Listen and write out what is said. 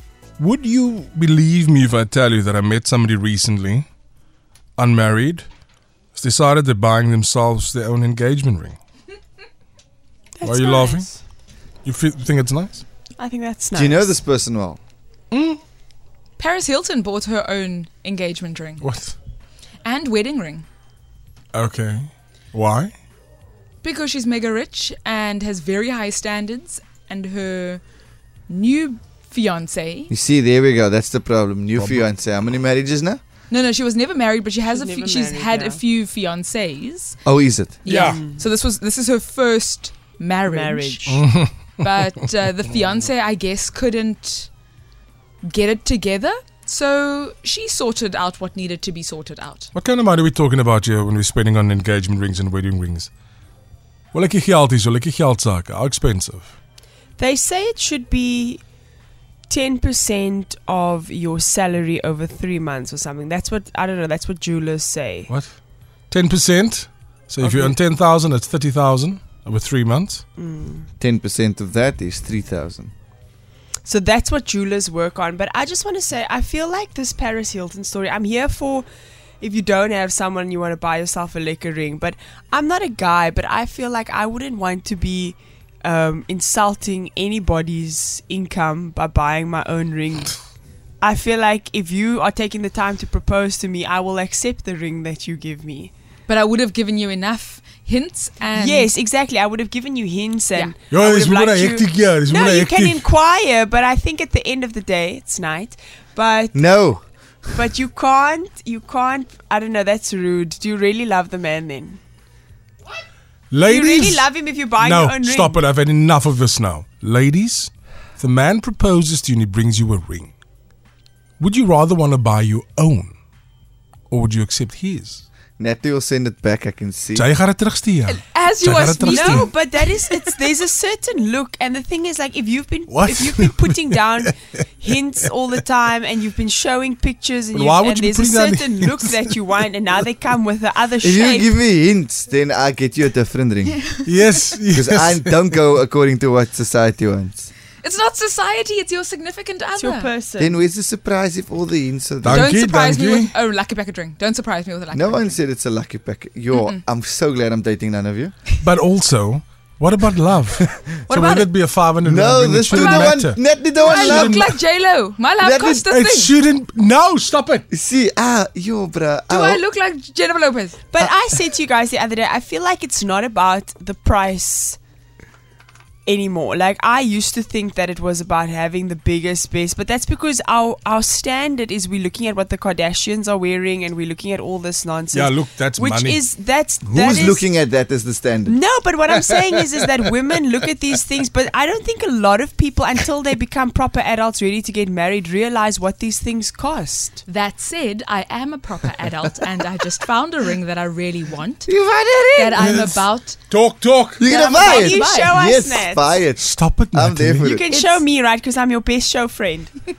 Would you believe me if I tell you that I met somebody recently, unmarried, has decided they're buying themselves their own engagement ring? Why are you laughing? You fe- think it's nice? I think that's nice. Do you know this person well? Paris Hilton bought her own engagement ring What? and wedding ring Okay. Why? because she's mega rich and has very high standards. And her new fiance, You see, there we go. That's the problem. New fiance. How many marriages now? no, no, she was never married, but she has She's a few, never she's married, had yeah. a few fiancés. Oh, is it? Yeah. So this was this is her first marriage. Marriage. but uh, the fiance, I guess, couldn't get it together. So she sorted out what needed to be sorted out. What kind of money are we talking about here when we're spending on engagement rings and wedding rings? Well, like geld is, like geld zaak. How expensive? They say it should be 10% of your salary over three months or something. That's what, I don't know, that's what jewelers say. What? Ten percent. So if you Okay. earn ten thousand, that's thirty thousand over three months. Ten percent of that is three thousand. So that's what jewelers work on. But I just want to say, I feel like this Paris Hilton story, I'm here for if you don't have someone, you want to buy yourself a liquor ring. But I'm not a guy, but I feel like I wouldn't want to be um, insulting anybody's income by buying my own ring. I feel like if you are taking the time to propose to me, I will accept the ring that you give me. But I would have given you enough hints and yes, exactly. I would have given you hints and. Yo, I would dis have moeder liked you- hectiek, ja, dis No, moeder you can hectiek. inquire, but I think at the end of the day, it's night. But No. But you can't, you can't. I don't know. That's rude. Do you really love the man then? Ladies, you really love him if you're buying no, your own ring. stop it. I've had enough of this now. Ladies, if the man proposes to you and he brings you a ring, would you rather want to buy your own? Or would you accept his? Natalie will send it back. I can see. Jy gaan dit terugstuur. As you Jy are gaan dit speaking- terugstuur. No, but that is. It's, there's a certain look, and the thing is, like, if you've been What? if you've been putting down hints all the time, and you've been showing pictures, and, But you, why would and you be there's a putting down certain look that you want, and now they come with the other If you shape. give me hints, then I get you a different ring Yes, yes. because I don't go according to what society wants. it's not society, it's your significant other. it's your person. Then where's the surprise if all the hints are there? Don't- Don't Dankie, surprise me dankie. with oh lucky packet ring. Don't surprise me with a lucky No packet one ring. said it's a lucky pack. Yo, I'm so glad I'm dating none of you. But also, what about love? so about would it be a 500 rand No, ring? It this is the shouldn't matter. one. Natalie, the one I love. look like J Lo. My love That coach is- the It thing. shouldn't. No, stop it. See, ah, yo, bruh. Do ow. I look like Jennifer Lopez? But Uh, I said to you guys the other day, I feel like it's not about the price anymore. Like I used to think that it was about having the biggest best, but that's because our our standard is we're looking at what the Kardashians are wearing and we're looking at all this nonsense. Yeah, look, that's which money. is that's that Who's is- looking at that as the standard? no, but what I'm saying is, is that women look at these things, but I don't think a lot of people, until they become proper adults, ready to get married, realize what these things cost. That said, I am a proper adult and I just found a ring that I really want. You found it. That I'm about Talk, talk. You're Yeah, gonna I'm buy glad it. you show us yes, that. buy it. Stop it, I'm there Natalie. for You it. can It's- show me, right? Because I'm your best show friend.